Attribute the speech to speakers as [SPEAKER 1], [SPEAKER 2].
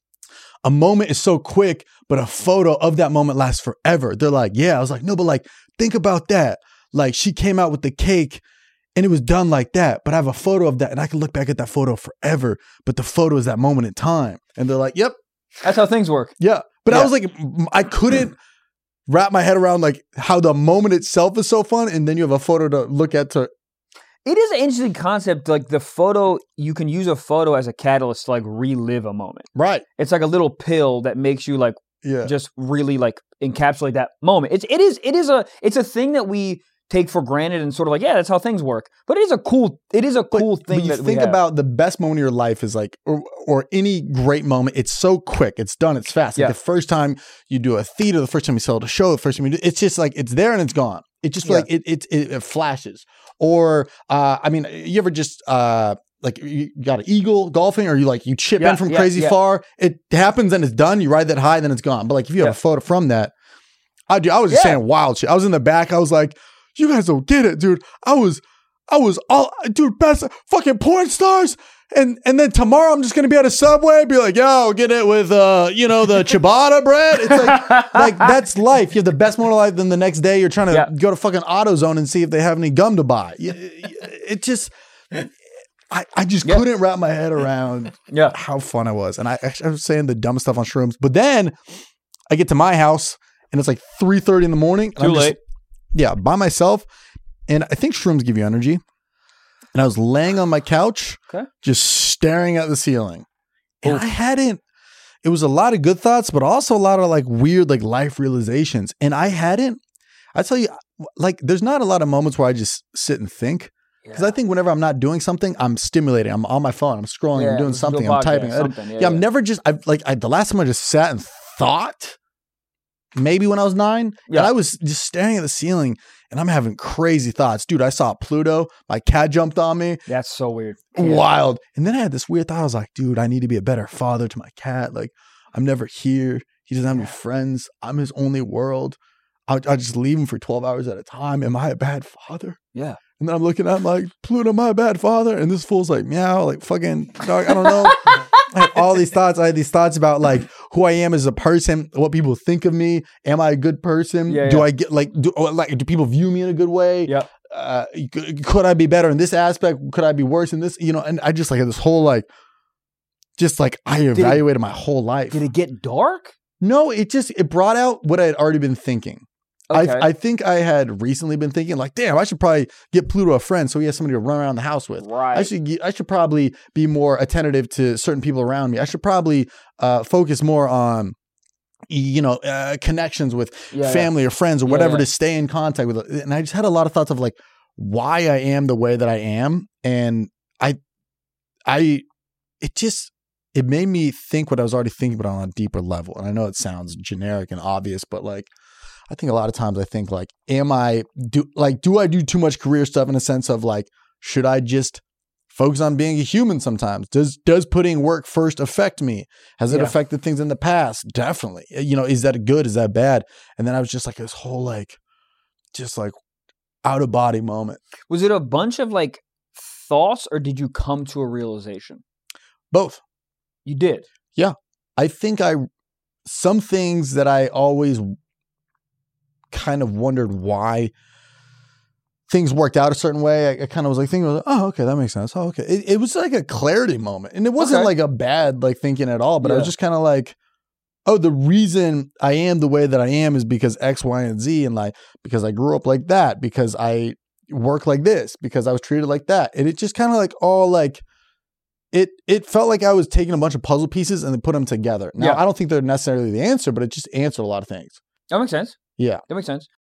[SPEAKER 1] A moment is so quick, but a photo of that moment lasts forever. They're like, yeah. I was like, no, but like, think about that. Like, she came out with the cake and it was done like that. But I have a photo of that and I can look back at that photo forever. But the photo is that moment in time. And they're like, yep,
[SPEAKER 2] That's how things work.
[SPEAKER 1] yeah. But I
[SPEAKER 2] Yeah.
[SPEAKER 1] was like, m- I couldn't wrap my head around like how the moment itself is so fun, and then you have a photo to look at to
[SPEAKER 2] It is an interesting concept. Like the photo, you can use a photo as a catalyst to like relive a moment.
[SPEAKER 1] Right.
[SPEAKER 2] It's like a little pill that makes you like
[SPEAKER 1] Yeah.
[SPEAKER 2] just really like encapsulate that moment. It's it is it is a it's a thing that we take for granted and sort of like yeah that's how things work. But it is a cool it is a cool thing
[SPEAKER 1] you
[SPEAKER 2] that we
[SPEAKER 1] think
[SPEAKER 2] have.
[SPEAKER 1] about the best moment of your life is like, or, or any great moment. It's so quick. It's done. It's fast. Like
[SPEAKER 2] Yeah.
[SPEAKER 1] the first time you do a theater, the first time you sell a show, the first time you do, it's just like it's there and it's gone. It just
[SPEAKER 2] Yeah.
[SPEAKER 1] like it, it it it flashes. Or uh, I mean, you ever just uh like you got an eagle golfing, or you like you chip
[SPEAKER 2] Yeah,
[SPEAKER 1] in from
[SPEAKER 2] yeah,
[SPEAKER 1] crazy
[SPEAKER 2] yeah.
[SPEAKER 1] far. It happens and it's done. You ride that high, then it's gone. But like if you have
[SPEAKER 2] Yeah.
[SPEAKER 1] a photo from that, I do. I was just
[SPEAKER 2] Yeah.
[SPEAKER 1] saying wild shit. I was in the back. I was like, you guys don't get it, dude. I was, I was all, dude, best fucking porn stars. And and then tomorrow I'm just gonna be at a subway, be like, yo, I'll get it with uh, you know, the ciabatta bread. It's like, like that's life. You have the best moment of life. Then the next day you're trying to
[SPEAKER 2] Yeah.
[SPEAKER 1] go to fucking AutoZone and see if they have any gum to buy. Y- y- It just, I I just
[SPEAKER 2] Yeah.
[SPEAKER 1] couldn't wrap my head around
[SPEAKER 2] yeah
[SPEAKER 1] how fun I was. And I, I was saying the dumb stuff on shrooms. But then I get to my house and it's like 3.30 in the morning. and
[SPEAKER 2] too
[SPEAKER 1] I'm just-
[SPEAKER 2] late.
[SPEAKER 1] yeah, by myself. And I think shrooms give you energy. And I was laying on my couch,
[SPEAKER 2] Okay.
[SPEAKER 1] just staring at the ceiling. And
[SPEAKER 2] Oof.
[SPEAKER 1] I hadn't, it was a lot of good thoughts, but also a lot of like weird, like life realizations. And I hadn't, I tell you, like, there's not a lot of moments where I just sit and think. Because I think whenever I'm not doing something, I'm stimulating. I'm on my phone. I'm scrolling. I'm doing
[SPEAKER 2] listen to a
[SPEAKER 1] something. I'm
[SPEAKER 2] podcast,
[SPEAKER 1] typing. I-
[SPEAKER 2] something,
[SPEAKER 1] yeah, I'm never just I've like I, the last time I just sat and thought, maybe when I was nine,
[SPEAKER 2] Yeah.
[SPEAKER 1] and I was just staring at the ceiling and I'm having crazy thoughts. Dude, I saw Pluto, my cat jumped on me,
[SPEAKER 2] That's so weird.
[SPEAKER 1] wild. And then I had this weird thought. I was like, dude, I need to be a better father to my cat. Like, I'm never here. He doesn't have any friends. I'm his only world. I, I just leave him for 12 hours at a time. Am I a bad father?
[SPEAKER 2] Yeah.
[SPEAKER 1] And then I'm looking at him like, Pluto, my bad father. And this fool's like, meow, like fucking dog. I don't know. I had all these thoughts. I had these thoughts about like who I am as a person, what people think of me. Am I a good person?
[SPEAKER 2] Yeah,
[SPEAKER 1] do
[SPEAKER 2] yeah.
[SPEAKER 1] I get like do oh, like do people view me in a good way?
[SPEAKER 2] Yep.
[SPEAKER 1] Uh, c- could I be better in this aspect? Could I be worse in this? You know, and I just like had this whole like, just like I
[SPEAKER 2] it-
[SPEAKER 1] evaluated my whole life.
[SPEAKER 2] Did it get dark?
[SPEAKER 1] no, it just it brought out what I had already been thinking.
[SPEAKER 2] Okay.
[SPEAKER 1] I, I think I had recently been thinking like, damn, I should probably get Pluto a friend so he has somebody to run around the house with.
[SPEAKER 2] right.
[SPEAKER 1] I should ge- I should probably be more attentive to certain people around me. I should probably uh, focus more on you know uh, connections with
[SPEAKER 2] Yeah, yeah.
[SPEAKER 1] family or friends or
[SPEAKER 2] Yeah,
[SPEAKER 1] whatever
[SPEAKER 2] yeah.
[SPEAKER 1] to stay in contact with. And I just had a lot of thoughts of like why I am the way that I am, and I I it just it made me think what I was already thinking about on a deeper level. And I know it sounds generic and obvious, but like I think a lot of times I think like, am I do like do I do too much career stuff in a sense of like, should I just focus on being a human sometimes? Does does putting work first affect me? Has it
[SPEAKER 2] Yeah.
[SPEAKER 1] affected things in the past? Definitely. You know, is that good? Is that bad? And then I was just like this whole like just like out of body moment.
[SPEAKER 2] Was it a bunch of like thoughts, or did you come to a realization?
[SPEAKER 1] Both.
[SPEAKER 2] You did.
[SPEAKER 1] I think I some things that I always kind of wondered why things worked out a certain way. I, I kind of was like thinking, oh, okay, that makes sense. Oh, okay. It, it was like a clarity moment, and it wasn't
[SPEAKER 2] Okay.
[SPEAKER 1] like a bad like thinking at all. But I was
[SPEAKER 2] Yeah.
[SPEAKER 1] just kind of like, oh, the reason I am the way that I am is because X, Y, and Z, and like because I grew up like that, because I work like this, because I was treated like that, and it just kind of like all like it it felt like I was taking a bunch of puzzle pieces and then put them together. Now
[SPEAKER 2] Yeah.
[SPEAKER 1] I don't think they're necessarily the answer, but it just answered a lot of things.
[SPEAKER 2] That makes sense.
[SPEAKER 1] Yeah.
[SPEAKER 2] That makes sense.